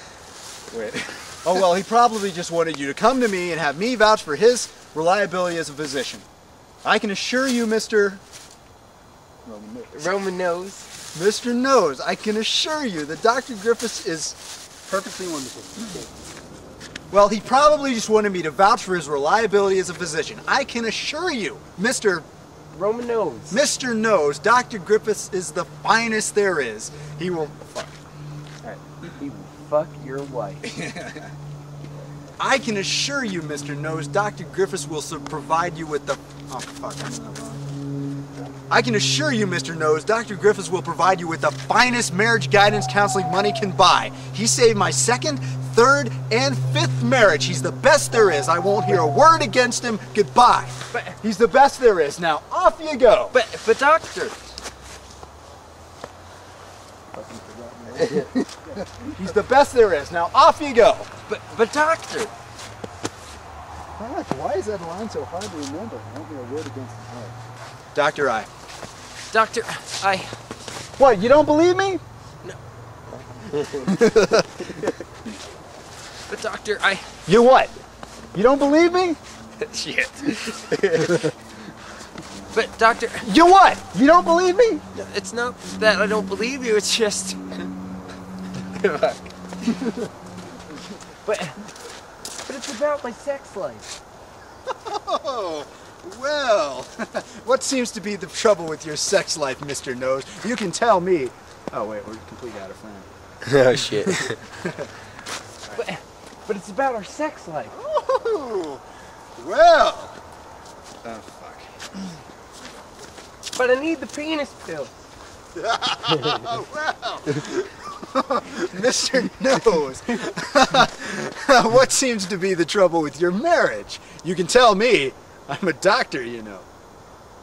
Wait. Oh, well, he probably just wanted you to come to me and have me vouch for his reliability as a physician. I can assure you, Mr. Roman Nose. Roman nose. Mr. Nose, I can assure you that Dr. Griffiths is perfectly wonderful. Well, he probably just wanted me to vouch for his reliability as a physician. I can assure you, Mr. Roman nose. Mr. Nose, Dr. Griffiths is the finest there is. He will. Fuck. Fuck your wife. I can assure you, Mr. Nose, Dr. Griffiths will provide you with the. Oh, fuck, I'm not wrong. I can assure you, Mr. Nose, Dr. Griffiths will provide you with the finest marriage guidance counseling money can buy. He saved my second, third, and fifth marriage. He's the best there is. I won't hear a word against him. Goodbye. But- He's the best there is. Now, off you go. But, but doctor. He's the best there is. Now, off you go. But, but doctor. Fuck, why is that line so hard to remember? I won't hear a word against his heart. Dr. I. Doctor, I. What, you don't believe me? No. but doctor, I. You what? You don't believe me? Shit. but doctor, You what? You don't believe me? it's not that I don't believe you. It's just. Fuck. but, but it's about my sex life. Oh, well. what seems to be the trouble with your sex life, Mr. Nose? You can tell me. Oh, wait, we're completely out of frame. Oh shit. but, but it's about our sex life. Oh, well. Oh, fuck. But I need the penis pill. Oh, well. Mr. Nose, what seems to be the trouble with your marriage? You can tell me. I'm a doctor, you know.